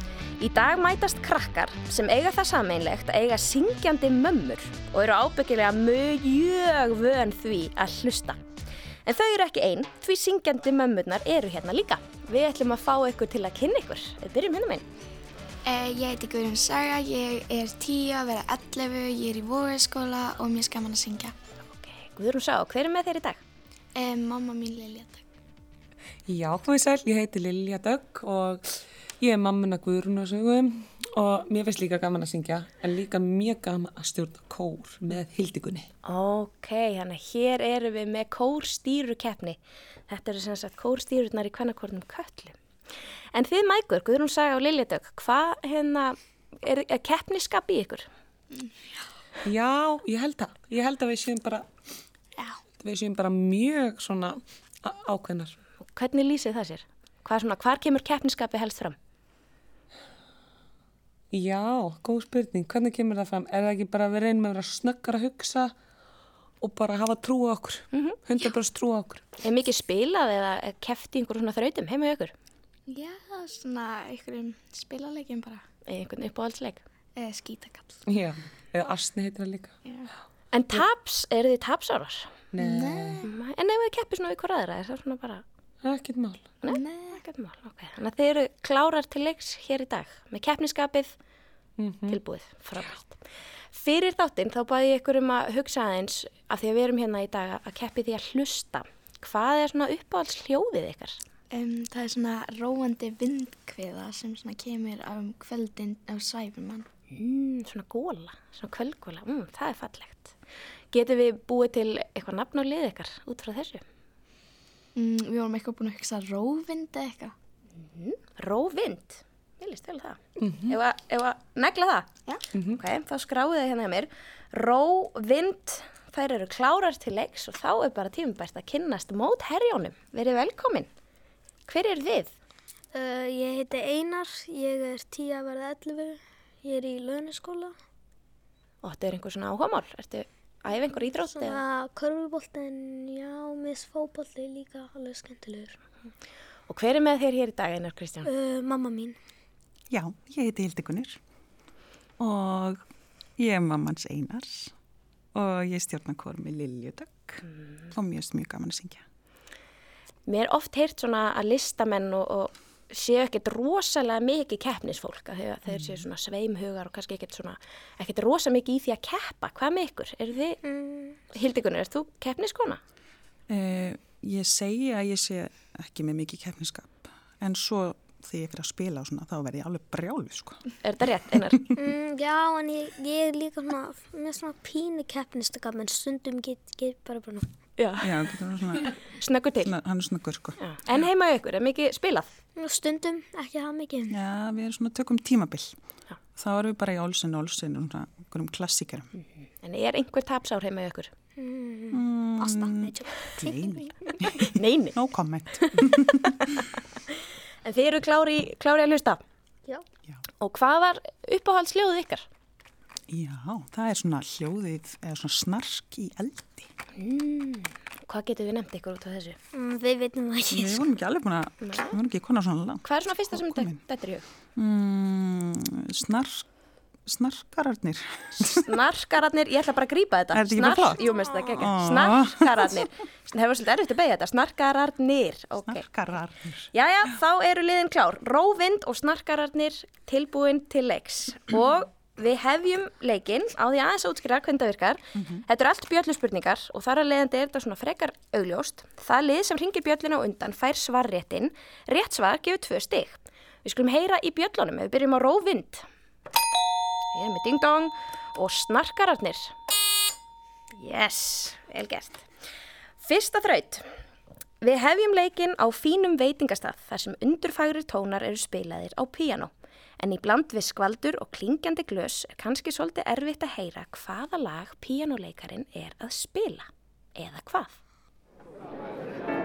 Í dag mætast krakkar sem eiga það sameinlegt að eiga syngjandi mömmur og eru ábyggilega mjög vön því að hlusta. En þau eru ekki einn því syngjandi mömmurnar eru hérna líka. Við ætlum að fá ykkur til að kynna ykkur. Við byrjum hérna meginn. Eh, Ég heiti Guðrún Saga, ég er 10 að vera 11, ég er í vóðskóla og mér skaman að syngja. Okay. Guðrún sá, hver er með þér í dag? Eh, mamma mín Lilja Dögg. Já, komið sæl, ég heiti Lilja Dögg og ég er mammuna Guðrún og sögum og mér finnst líka gaman að syngja en líka mjög gaman að stjórna kór með hildikunni. Ok, þannig að hér erum við með kórstýrukeppni. Þetta eru sem sagt kórstýrunar í kvennakornum köllum. En þið mækur, Guðrún Saga og Liljadögg, hvað hérna, er, er keppniskap í ykkur? Já, ég held það. Ég held að við séum bara, Já. við séum bara mjög svona á- ákveðnar. Hvernig lýsið það sér? Hvað svona, hvar kemur keppniskapi helst fram? Já, góð spurning. Hvernig kemur það fram? Er það ekki bara að við reynum að vera snöggar að hugsa og bara hafa trú á okkur? Mm -hmm. trú á okkur. Er mikið spilað eða keppt í einhverjum svona þrautum heima í ykkur? Já, svona einhverjum spilalegjum bara. Einhvern uppáhaldsleik? Eh, skítakall. Já, eða asni heitir það líka. En taps, eru þið tapsárar? Nei, En ef þið keppir svona við hver aðra, er það svona bara... það er ekkert mál. Nei, ekkert mál, ok. Þannig að þið eru klárar til leiks hér í dag með keppniskapið tilbúið frábært. Fyrir þáttinn þá bæði ég ykkur um að hugsa aðeins af því að við erum hérna í dag að keppi því að hlusta. Hvað er svona uppáhalds hljóðið ykkar? Um, það er svona róandi vindkviða sem svona kemur á um kvöldin á svæfumann. Mm, svona góla, svona kvölgóla, mm, það er fallegt. Getum við búið til eitthvað nafn á lið ykkar út frá þessu? Mm, við vorum eitthvað búin að hugsa róvind eða eitthvað. Róvind. Ég líst vel á það. Mm -hmm. Ef að- ef að negla það? Mhm. Já. Ok, þá skráðu þið hérna hjá mér. Róvind, þær eru klárar til leiks og þá er bara tímubært að kynnast mót herjónum. Verið velkomin. Hver er þið? Uh, ég heiti Einar, ég er 10 að verða 11, ég er í launaskóla, Og þetta er einhver svona áhugamál. Ertu æf einhver ídrótt? eða? svona körfuboltin, Hérna, já, miss fóbolti líka, alveg skemmtilegur. Og hver er með þér hér í dag, Einar Kristján? Uh, mamma mín, Já, ég heiti Hildigunnir og ég er mammans Einars og ég stjórna kór með Liljudögg og mér finnst mjög gaman að syngja. Mér er oft heyrt svona að listamenn og, og séu ekkert rosalega mikið keppnisfólk. að Þegar þeir séu svona sveimhugar og kannski ekkert svona, ekkert rosa mikið í því að keppa. Hvað með ykkur? Er þið, mm. Hildikunni, er þú keppniskona? Uh, ég segi að ég sé ekki með mikið keppniskap en svo þegar ég fyrir að spila og svona þá verð ég alveg brjálu sko. Er þetta rétt, Einar? mm, já, en ég, ég er líka svona, með svona pínu keppnistakap, en stundum get, get bara bara, Já. Já, getur verið svona, Snöggur til. svona, hann er svona gurku. Já. En heima hjá ykkur, er mikið spilað? nú, stundum ekki það mikið. Já, við erum svona tökum tímabil. Þá erum við bara í Olsen Olsen og svona einhverjum klassíkarum. En er einhver tapsár heima hjá ykkur? Ásta, nei, tjók. Gleimir. Neini. No comment. En þið eru klári, klári að hlusta. Já. Og hvað var uppáhaldsljóðið ykkar? Já, það er svona hljóðið eða svona snark í eldi. Hvað getum við nefnt ykkur út á þessu? Mm, við veitum það ekki. Við vorum ekki alveg búin að, við vorum ekki konar svona langt. Hvað er svona fyrsta sem þetta er í hug? Mm, snark, snarkararnir. Snarkararnir, ég ætla bara að grípa þetta. Er þetta ekki bara flott? Jú, mest það ekki. Ó. Snarkararnir. Það hefur svolítið erfitt að beigja þetta. Snarkararnir. Okay. Snarkararnir. Jæja, þá eru liðin klár. Róvind og snarkararnir tilbúin til leiks. Og við hefjum leikinn á því aðeins að útskýra hvernig það virkar. Þetta eru allt bjölluspurningar og þar að leiðandi er þetta svona frekar augljóst. Það lið sem ringir bjölluna á undan fær svarréttin. Rétt svar gefur tvö stig. Við skulum heyra í bjöllunum. Við byrjum á róvind. Við erum með ding-dong og snarkararnir. Yes, vel gert. Fyrsta þraut. Við hefjum leikinn á fínum veitingastað þar sem undurfægri tónar eru spilaðir á píano. En í bland við skvaldur og klingjandi glös er kannski svolítið erfitt að heyra hvaða lag píanoleikarin er að spila. Eða hvað?